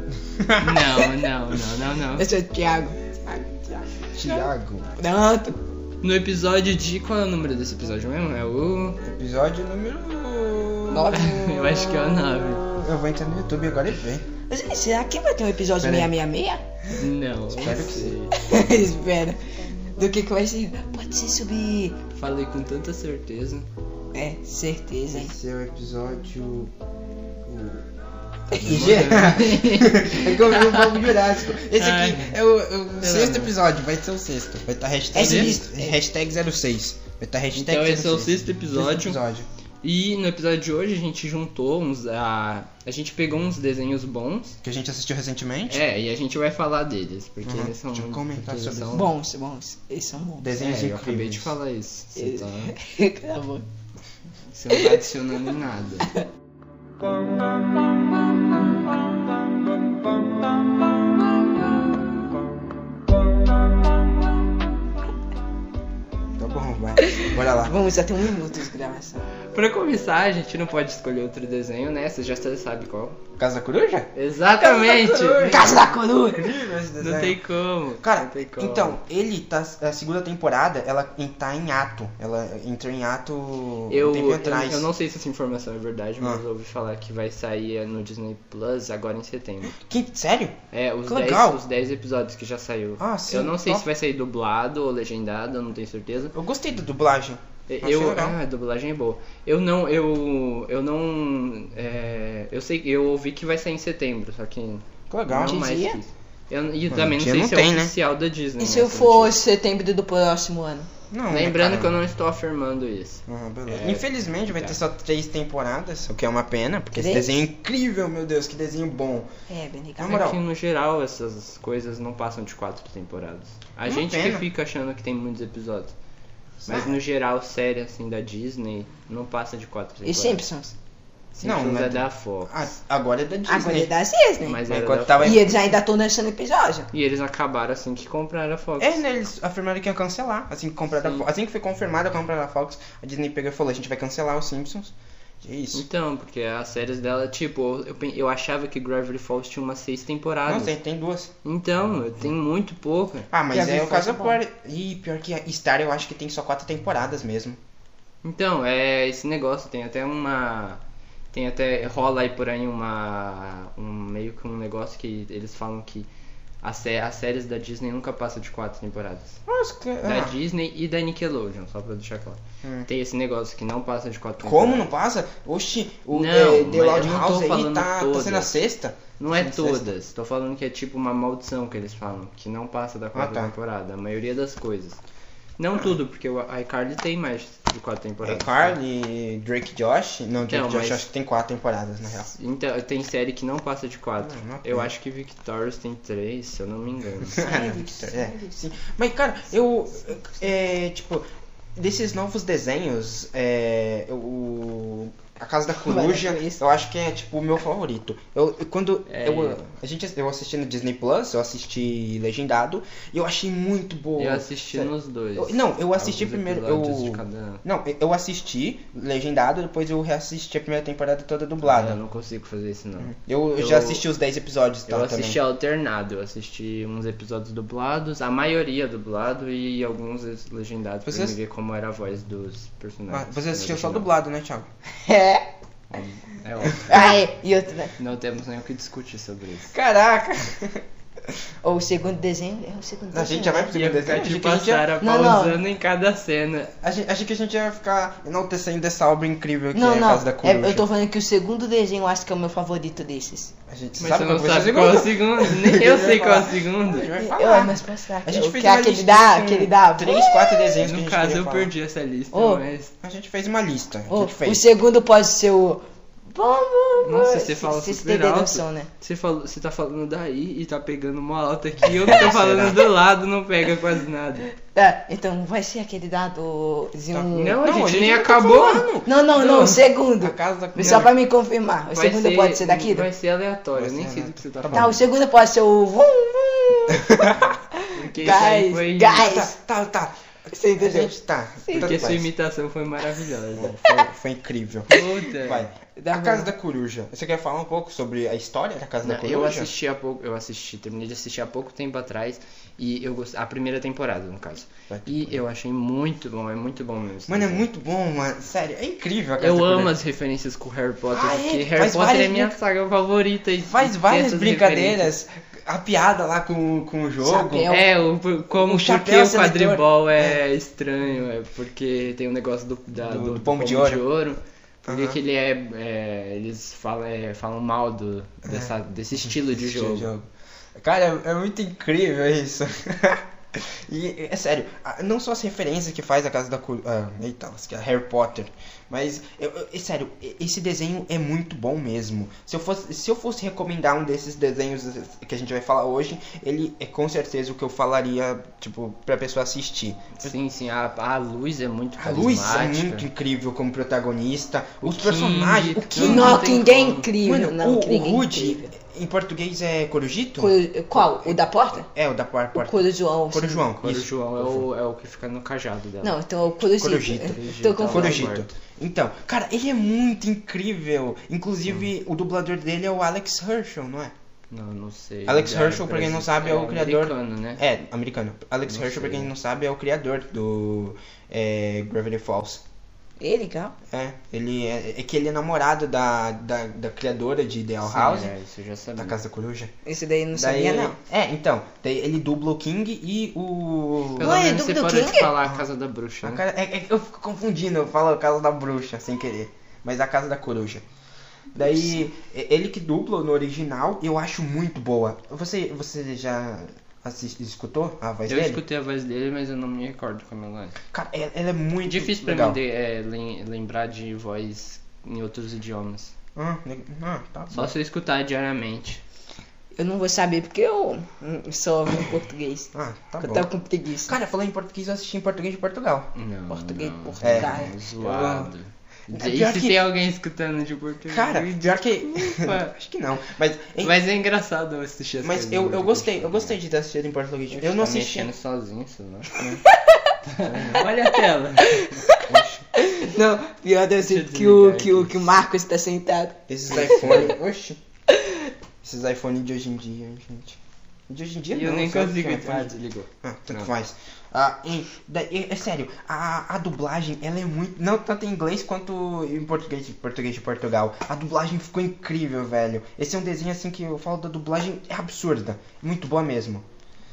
Não, não, não, não, não. Eu sou o Thiago. Thiago, Thiago. Tiago. Pronto. No episódio de. Qual é o número desse episódio mesmo? É o. Episódio número. Nove. Eu acho que é o 9. Eu vou entrar no YouTube agora e ver. Gente, será que vai ter um episódio Pera aí. 666? Não. Espero que sim. Espera. Do que que vai ser? Pode ser sobre... Falei com tanta certeza. É, certeza. Esse é o episódio. o- é Mano. é que eu vi o Bobo Jurássico. Esse Ai. aqui é o, é o Sei lá, sexto mano. episódio, vai ser o sexto. Vai estar hashtag, É sinistro. hashtag 06. Vai estar hashtag Então esse é o 06. sexto episódio. Sexto episódio. E no episódio de hoje a gente juntou uns. A, a gente pegou uns desenhos bons. Que a gente assistiu recentemente. É, e a gente vai falar deles. Porque Uhum. eles são. Deixa eu comentar porque eles sobre são- isso. Bons, bons. Eles são bons. É, Desenhos eu incríveis. acabei de falar isso. Você, Eles- tá, Cala a boca. você não tá adicionando em nada. Tá bom, vai. Bora lá. Vamos, já tem um minuto de gravação. Pra começar, a gente não pode escolher outro desenho, né? Você já sabe qual. Casa da Coruja? Exatamente! Casa da Coruja! Não tem como. Cara, não tem como. então, ele tá. A segunda temporada, ela em- tá em ato. Ela entrou em ato um Eu, tempo eu, atrás. eu não sei se essa informação é verdade, mas Ah. eu ouvi falar que vai sair no Disney Plus agora em setembro. Que- sério? É, os Que 10, legal. os 10 episódios que já saiu. Ah, sim, eu não sei top. se vai sair dublado ou legendado, eu não tenho certeza. Eu gostei da dublagem. Achei eu, legal. ah, a dublagem é boa. Eu não, eu, eu não, é, eu sei, eu ouvi que vai sair em setembro, só que Que legal. Não Dizia? mais que isso. Eu, e Mano, também não dia sei não se tem, é né? oficial da Disney. E se né, eu essa for notícia. setembro do próximo ano? Não, né, Lembrando cara? que eu não estou afirmando isso. Ah, beleza. É, Infelizmente vai tá. ter só três temporadas, o que é uma pena, porque esse Três? desenho é incrível, meu Deus, que desenho bom. É, bem legal. É Na moral. que no geral essas coisas não passam de quatro temporadas. A É Uma gente que pena. fica achando que tem muitos episódios. Mas Sabe? no geral, série assim da Disney não passa de quatro E temporadas. Simpsons? Simpsons Não, é né? da Fox. Ah, agora é da Disney. Agora é da Disney. Mas Mas era enquanto da tava- Fox. E eles ainda estão lançando episódio. E eles acabaram assim que compraram a Fox. É, né? Eles afirmaram que ia cancelar. Assim que, compraram a Sim. Fo- assim que foi confirmada a compra da Fox, a Disney pegou e falou: a gente vai cancelar os Simpsons. E É isso. Então, porque as séries dela, tipo, eu, pen- eu achava que Gravity Falls tinha umas seis Não temporadas. sei, tem duas. Então, tem muito pouca. Ah, mas Gravity é o Falls caso é bom. pior. Ih, pior que Star eu acho que tem só quatro temporadas mesmo. Então, é esse negócio, tem até uma. Tem até. rola aí por aí uma. um meio que um negócio que eles falam que a sé- as séries da Disney nunca passam de quatro temporadas. Nossa, que... Da ah, Disney e da Nickelodeon, só pra deixar claro. hum. Tem esse negócio que não passa de quatro Como não temporadas. passa? Oxi, o Não, é, mas The Loud eu não tô House aí falando tá, tá todas. sendo a sexta. Não é Sim, todas, tô falando que é tipo uma maldição que eles falam, que não passa da quarta tá. temporada, a maioria das coisas. Não tudo, porque o iCarly tem mais de quatro É temporadas. Carly, Drake Josh. Não, Drake Não, Josh mas- acho que tem quatro temporadas, na real. Então, tem série que não passa de quatro. Ah, uma eu pena. acho que Victorious tem três, se eu não me engano. É, sim. Mas, cara, eu. É, tipo, desses novos desenhos, é. O. A Casa da Coruja, Vai, é isso. eu acho que é, tipo, o meu favorito. Eu, eu- quando É. eu, a gente, eu assisti no Disney Plus, eu assisti Legendado, e eu achei muito boa. eu assisti Sério. nos dois. Eu- não, eu assisti Alguns primeiro, episódios eu- de cada- um. Não, eu- eu assisti Legendado, depois eu reassisti a primeira temporada toda Eu dublada. não consigo fazer isso, não. Eu, eu É. Eu- já assisti os 10 episódios Eu tá, assisti também. alternado, eu assisti uns episódios dublados, a maioria dublado e alguns legendados Você pra me ass- ver como era a voz dos Ah, personagens. você assistiu só original. dublado, né, Thiago? É. É óbvio. Ah, é. E outro, né? Não temos nem o que discutir sobre isso. Caraca! Ou o segundo desenho. É o segundo A desenho. gente já vai pro Ia segundo ficar de desenho? Achei que a gente ia- passar a Não, não. pausando em cada cena. Achei, achei que a gente ia ficar enaltecendo essa obra incrível que Não, é a não. Casa da É, Coruja. eu tô falando que o segundo desenho eu acho que é o meu favorito desses. A gente Mas sabe você não qual foi o sabe qual é o segundo? segundo. Nem eu Eu ia sei qual é o falar. segundo. Eu ia Eu, falar. eu mas mostrar. A gente que fez é uma aquele lista da, com aquele da. Três, quatro desenhos que a No gente caso, queria eu falar. perdi essa lista, Ô. mas. A gente fez uma lista. que a Ô, gente fez. o segundo pode ser o Vamos! Nossa, você fala Você super tem alto. noção, né? Você, falou, você tá falando daí e tá pegando uma alta aqui, eu não tô falando do lado, não pega quase nada. Tá, então vai ser aquele dado de um... Não, a Tá. Não, gente, a gente nem não tá acabou. falando. não, não, não, Não. segundo. A casa da Só pra me confirmar. O Vai segundo ser- pode ser daqui? né? Vai ser aleatório, eu nem Vai ser sei do que você tá Tá, o falando. segundo pode ser o... Vum, vum. Porque isso aí Tá Guys, foi... guys. Tá, tá. Você entendeu? Tá. tanto Porque sua faz. imitação foi maravilhosa. Foi- Foi incrível. Puta. Vai. Dá a bom. Casa da Coruja. Você quer falar um pouco sobre a história da Casa da Não, Coruja? eu assisti há pouco, eu assisti, terminei de assistir há pouco tempo atrás e eu gost... a primeira temporada, no caso. Vai que E eu achei muito bom, é muito bom mesmo. Mano, é muito bom, mano. Sério, é incrível a Casa Eu da Coruja. amo as referências com Harry Potter, Ah, é? porque Harry Faz Potter é várias minha brinca- saga favorita. E Faz tem várias essas brincadeiras, a piada lá com, com o jogo. Chapéu. É, o, por- como O porque chapéu o seletor. quadribol é estranho, é porque tem o negócio do, da- do, Do- do do pombo de pombo ouro. porque Aham. que ele é, é, eles falam, é, falam mal do, É. dessa- desse estilo de Assistir jogo. o Cara, é, é muito incrível isso. e é sério, a- não só as referências que faz a casa da Cor- ah, eita, que é Harry Potter, mas eu- eu- é sério, e- esse desenho é muito bom mesmo. Se eu fosse, se eu fosse recomendar um desses desenhos que a gente vai falar hoje, ele é com certeza o que eu falaria, tipo, pra pessoa assistir. Sim, sim, a, a luz é muito A Luiz é carismática. muito incrível como protagonista, O os King, personagens, o tudo. King, Não, Não tem ninguém é como. incrível. Mano, não, o, que o ninguém é Rude, incrível. em português é Corujito? Coro- Qual? O da porta? É, o da par- O porta. Corujão. Coro João. Agora o isso. João é o, é o que fica no cajado dela. Não, então é o Corujito. Corujito. Tô Corujito. confuso. Corujito. Corujito. Então, cara, ele é muito incrível. Inclusive, o dublador dele é o Alex Herschel, não é? Não, não sei. Alex Ele é Herschel, pra quem não brasile- sabe, é o criador- Americano, né? É, americano. Alex Não Herschel, pra sei. quem não sabe, é o criador do é, Gravity Falls. É legal. É, ele é, é que ele é namorado da, da, da criadora de Ideal Sim, House, é, isso eu já sabia. da Casa da Coruja. Esse daí eu não sabia, Daí- não. É, então, daí ele dubla o King e o... Pelo Ué, menos do- você do parou de King? falar a Casa da Bruxa, A né? cara- é- é que eu fico confundindo, eu falo Casa da Bruxa, sem querer. Mas a Casa da Coruja. Daí, e- ele que dupla no original, eu acho muito boa. Você, você já assiste, escutou a voz Eu é dele? escutei a voz dele, mas eu não me recordo como ela é. Cara, ela, ela é muito Difícil pra legal. mim de- é, lem- lembrar de voz em outros idiomas. Ah, le- ah, tá bom. Só se eu escutar diariamente. Eu não vou saber porque eu hum, só vi em português. Ah, tá eu bom. tava com preguiça. Cara, falando em português, eu assisti em português de Portugal. Não, Português, Hum, não. português. É, zoado. É E pior se que- tem alguém escutando de português? Cara, pior que... Ué. acho que não. Mas, em- Mas é engraçado eu assistir as mas coisas eu, em eu português. gostei, eu gostei de ter assistido em português. Eu, né? tá não assisti... mexendo sozinho, sei lá. né? Olha a tela. Não, pior deve ser Deixa eu que o, desligar que, o, aqui. que o Marcos tá sentado. Esses iPhone. Oxi. Esses iPhone de hoje em dia, gente. De hoje em dia E não, eu nem só consigo que é entrar, iPhone. desligou. Ah, tanto Não. É. faz. Ah, e, da- e- é sério, a, a dublagem, ela é muito. Não tanto em inglês quanto em português, português de Portugal. A dublagem ficou incrível, velho. Esse é um desenho assim que eu falo da dublagem, é absurda. Muito boa mesmo.